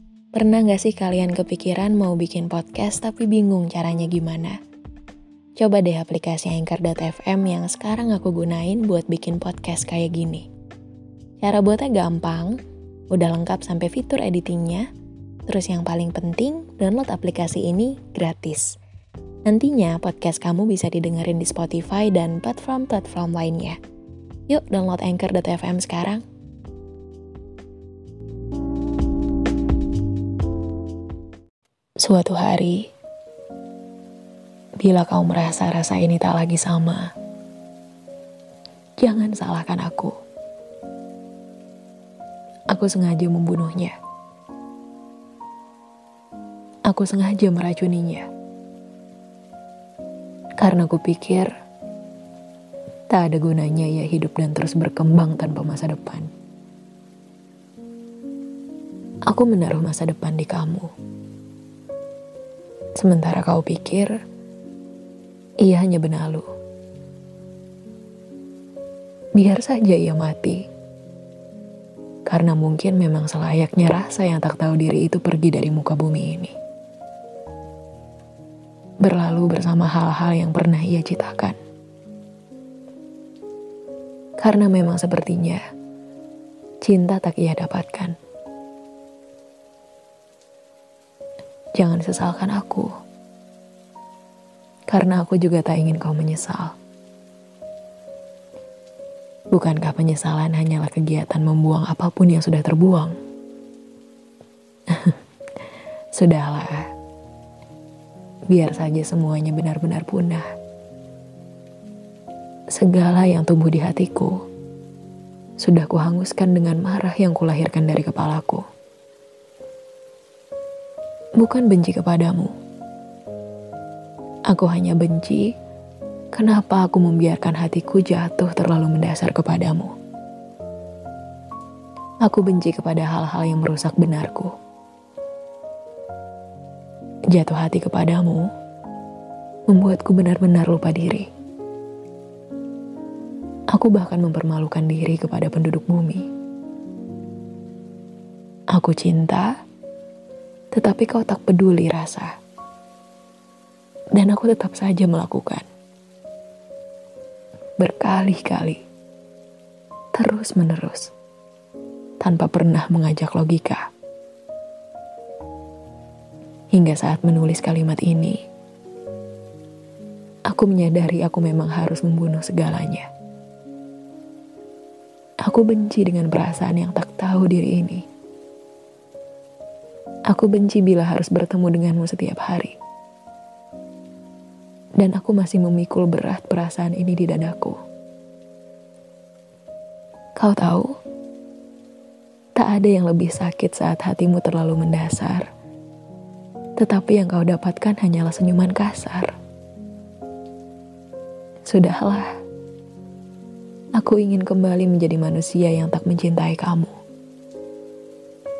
pernah gak sih kalian kepikiran mau bikin podcast tapi bingung caranya gimana? Coba deh aplikasi Anchor.fm yang sekarang aku gunain buat bikin podcast kayak gini. Cara buatnya gampang, udah lengkap sampai fitur editingnya, terus yang paling penting, download aplikasi ini gratis. Nantinya podcast kamu bisa didengerin di Spotify dan platform-platform lainnya. Yuk download Anchor.fm sekarang. Suatu hari, bila kau merasa rasa ini tak lagi sama, jangan salahkan aku. Aku sengaja membunuhnya. Aku sengaja meracuninya. Karena aku pikir tak ada gunanya ya hidup dan terus berkembang tanpa masa depan. Aku menaruh masa depan di kamu Sementara kau pikir ia hanya benalu. Biar saja ia mati. Karena mungkin memang selayaknya rasa yang tak tahu diri itu pergi dari muka bumi ini. Berlalu bersama hal-hal yang pernah ia citakan. Karena memang sepertinya cinta tak ia dapatkan. Jangan sesalkan aku. Karena aku juga tak ingin kau menyesal. Bukankah penyesalan hanyalah kegiatan membuang apa pun yang sudah terbuang? Sudahlah. Biar saja semuanya benar-benar punah. Segala yang tumbuh di hatiku sudah kuhanguskan dengan marah yang kulahirkan dari kepalaku bukan benci kepadamu. Aku hanya benci kenapa aku membiarkan hatiku jatuh terlalu mendasar kepadamu. Aku benci kepada hal-hal yang merusak benarku. Jatuh hati kepadamu membuatku benar-benar lupa diri. Aku bahkan mempermalukan diri kepada penduduk bumi. Aku cinta tetapi kau tak peduli rasa. Dan aku tetap saja melakukan. Berkali-kali. Terus-menerus. Tanpa pernah mengajak logika. Hingga saat menulis kalimat ini, aku menyadari aku memang harus membunuh segalanya. Aku benci dengan perasaan yang tak tahu diri ini Aku benci bila harus bertemu denganmu setiap hari. Dan aku masih memikul berat perasaan ini di dadaku. Kau tahu, tak ada yang lebih sakit saat hatimu terlalu mendasar. Tetapi yang kau dapatkan hanyalah senyuman kasar. Sudahlah, aku ingin kembali menjadi manusia yang tak mencintai kamu.